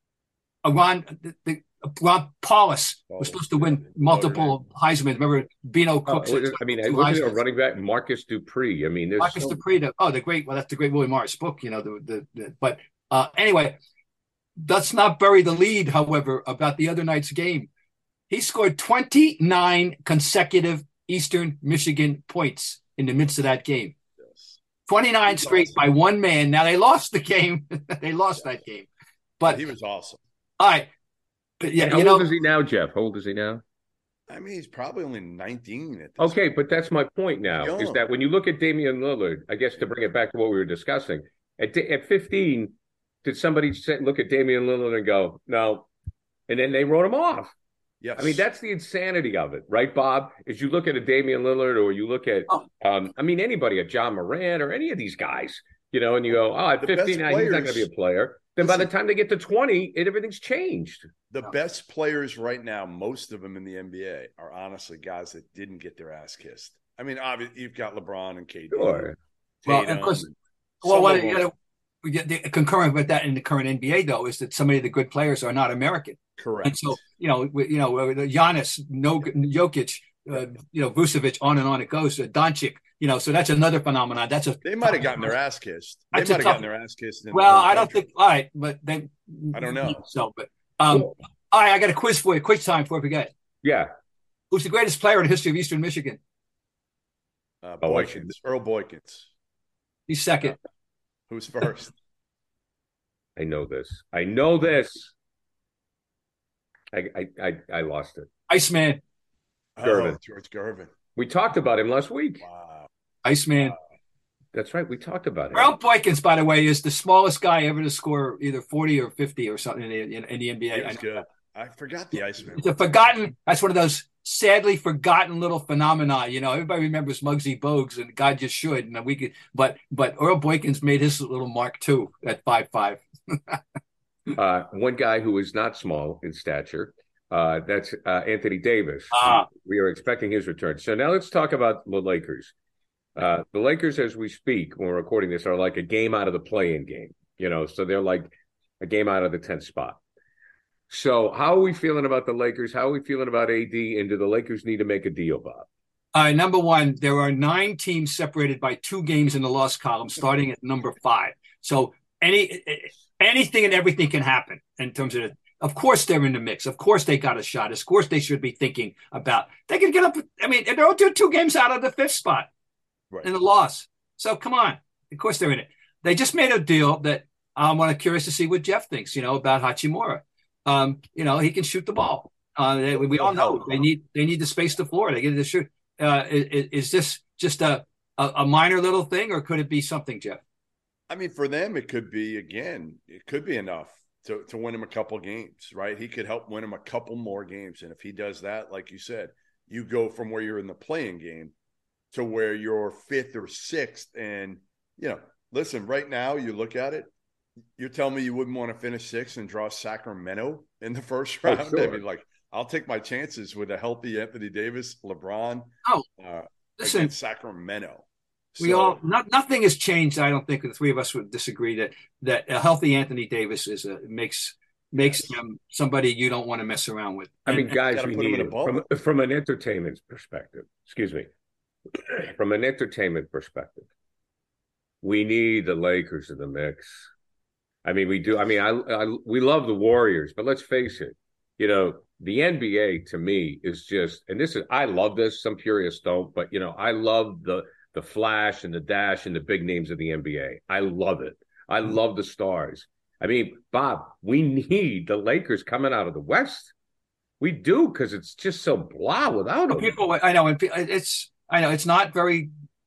Ron the, the Rob Powlus was supposed to win multiple Heisman. Remember Beano Cook? Oh, I mean, look at running back Marcus Dupree. I mean, Marcus so... Dupree. The, oh, the great. Well, that's the great Willie Morris book. You know, the the. the but uh, anyway, let's not bury the lead. However, about the other night's game, he scored 29 consecutive Eastern Michigan points in the midst of that game. 29 straight awesome. by one man. Now they lost the game. they lost that game. But he was awesome. All right. But yeah, how you old know, is he now, Jeff? How old is he now? I mean, he's probably only 19 at Okay, point. but that's my point now Young. is that when you look at Damian Lillard, I guess to bring it back to what we were discussing, at, at 15, did somebody look at Damian Lillard and go, no, and then they wrote him off? Yes. I mean, that's the insanity of it, right, Bob? Is you look at a Damian Lillard or you look at, oh. um, I mean, anybody, a Ja Morant or any of these guys, you know, and you go, oh, at the 15, he's not going to be a player. Then by the time they get to 20, it, everything's changed. The best players right now, most of them in the NBA, are honestly guys that didn't get their ass kissed. I mean, obviously, you've got LeBron and KD. Sure. Well, of course, well, what, you know, the, concurrent with that in the current NBA though is that so many of the good players are not American. Correct. And so you know, you know, Giannis, no Jokic, uh, you know, Vucevic, on and on it goes. Uh, Doncic, you know, so that's another phenomenon. That's a They might have gotten their ass kissed. They might have gotten their ass kissed. in Well, I don't think. All right, but they. I don't know. So, but um, all right, I got a quiz for you. Quiz time before we forget. Yeah. Who's the greatest player in the history of Eastern Michigan? Uh, Oh, I Boykins, Earl Boykins. He's second. Who's first? I know this. I know this. I I I, I lost it. Iceman. Gervin. Oh, George Gervin. We talked about him last week. Wow. Iceman. That's right. We talked about it. Earl Boykins, by the way, is the smallest guy ever to score either 40 or 50 or something in the, in, in the NBA. Was good. I forgot the Iceman. It's a forgotten. That's one of those sadly forgotten little phenomena. You know, everybody remembers Muggsy Bogues, and God just should. And we could, but but Earl Boykins made his little mark too at five five. Uh, one guy who is not small in stature. Uh, that's uh, Anthony Davis. Ah. We are expecting his return. So now let's talk about the Lakers. Uh, the Lakers, as we speak, when we're recording this, are like a game out of the play-in game. You know, so they're like a game out of the tenth spot. So how are we feeling about the Lakers? How are we feeling about AD? And do the Lakers need to make a deal, Bob? Uh, number one, there are nine teams separated by two games in the loss column, starting at number five. So any anything and everything can happen in terms of. The, Of course, they're in the mix. Of course, they got a shot. Of course, they should be thinking about. They can get up. I mean, they're two, two games out of the fifth spot Right. in the loss. So come on. Of course, they're in it. They just made a deal that I'm uh, curious to see what Jeff thinks. You know about Hachimura. Um, you know he can shoot the ball. Uh, they, we all know they need they need to space the floor. They get to shoot. Uh, is, is this just a, a a minor little thing, or could it be something, Jeff? I mean, for them, it could be again. It could be enough to to win him a couple games, right? He could help win him a couple more games, and if he does that, like you said, you go from where you're in the play-in game to where you're fifth or sixth, and you know, listen, right now you look at it. You're telling me you wouldn't want to finish sixth and draw Sacramento in the first Oh, round? I mean, like, I'll take my chances with a healthy Anthony Davis, LeBron, Oh, uh, listen, against Sacramento. we So- all not, nothing has changed. I don't think the three of us would disagree that that a healthy Anthony Davis is a makes makes Yes. him somebody you don't want to mess around with. I mean, And- guys, we need in a from from an entertainment perspective. Excuse me, from an entertainment perspective, we need the Lakers in the mix. I mean, we do. I mean, I, I we love the Warriors, but let's face it. You know, the NBA to me is just, and this is I love this. Some purists don't, but you know, I love the the flash and the dash and the big names of the NBA. I love it. I mm-hmm. love the stars. I mean, Bob, we need the Lakers coming out of the West. We do because it's just so blah without them. people i know and it's i know it's not very